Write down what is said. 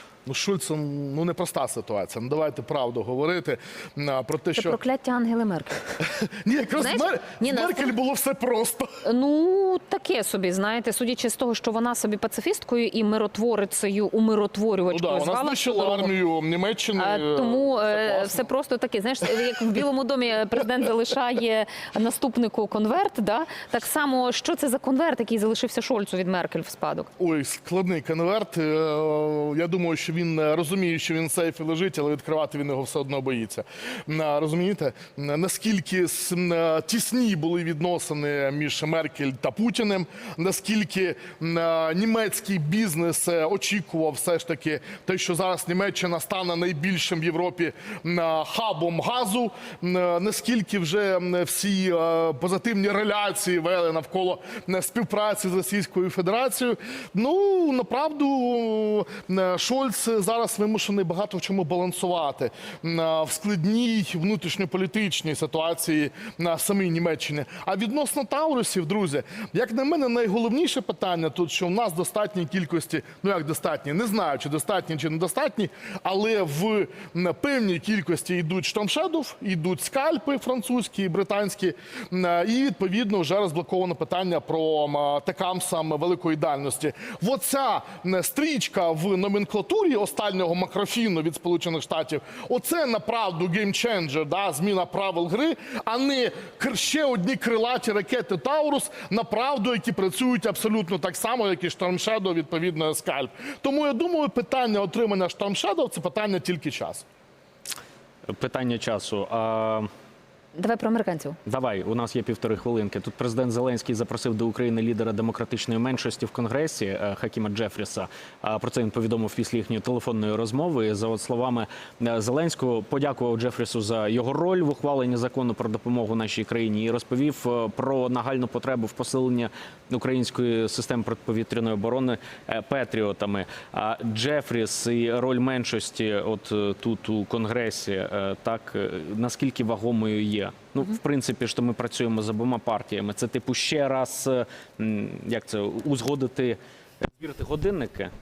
Ну, Шульцем ну непроста ситуація. Ну давайте правду говорити а, про те, Це що прокляття Ангели Меркель. ні, якраз Знаєш, Мер... ні, з на- Меркель було все просто. Ну, таке собі, знаєте, судячи з того, що вона собі пацифісткою і миротворицею, умиротворювачкою Ну, да, вона знищила армію Німеччини. А, е, Тому все е, все просто таке. Знаєш, як в Білому домі президент залишає наступнику конверт. Да? Так само, що це за конверт, який залишився Шольцу від Меркель в спадок? Ой, складний конверт. Е, Я думаю, що він е, розуміє, що він в сейфі лежить, але відкривати він його все одно боїться. Розумієте, наскільки тісні були відносини між Меркель та Путіним, наскільки німецький бізнес очікував все ж таки те, що зараз Німеччина стане найбільшим в Європі м, е, хабом газу, е, наскільки вже всі е, позитивні реляції вели навколо співпраці з Російською Федерацією. Ну направду Шольц зараз вимушений багато в чому балансувати в складній внутрішньополітичній ситуації на самій Німеччині. А відносно Таурусів, друзі, як на мене, найголовніше питання тут, що в нас достатній кількості, ну як достатні, не знаю, чи достатні, чи недостатні, але в м, кількості йдуть штормшедов, йдуть скальпи французькі, британські, і відповідно вже розблоковано питання про м, такамсам великої дальності. Оця стрічка в номенклатурі останнього макрофіну від Сполучених Штатів, оце направду геймченджер, да, зміна правил гри, а не ще одні крилаті ракети Таурус, направду, які працюють абсолютно так само, як і Shadow, відповідно, скальп. Тому я думаю, питання отримання Shadow – це питання тільки часу. Питання часу. А, Давай про американців. Давай, у нас є півтори хвилинки. Тут президент Зеленський запросив до України лідера демократичної меншості в Конгресі е, Хакіма Джефріса. Про це він повідомив після їхньої телефонної розмови. За от словами е, Зеленського, подякував Джефрісу за його роль в ухваленні закону про допомогу нашій країні і розповів е, про нагальну потребу в посиленні української системи протиповітряної оборони петріотами. Джефріс і роль меншості, от тут у Конгресі, так наскільки вагомою є? Ну, в принципі, що ми працюємо з обома партіями. Це типу ще раз як це узгодити, звірити годинники.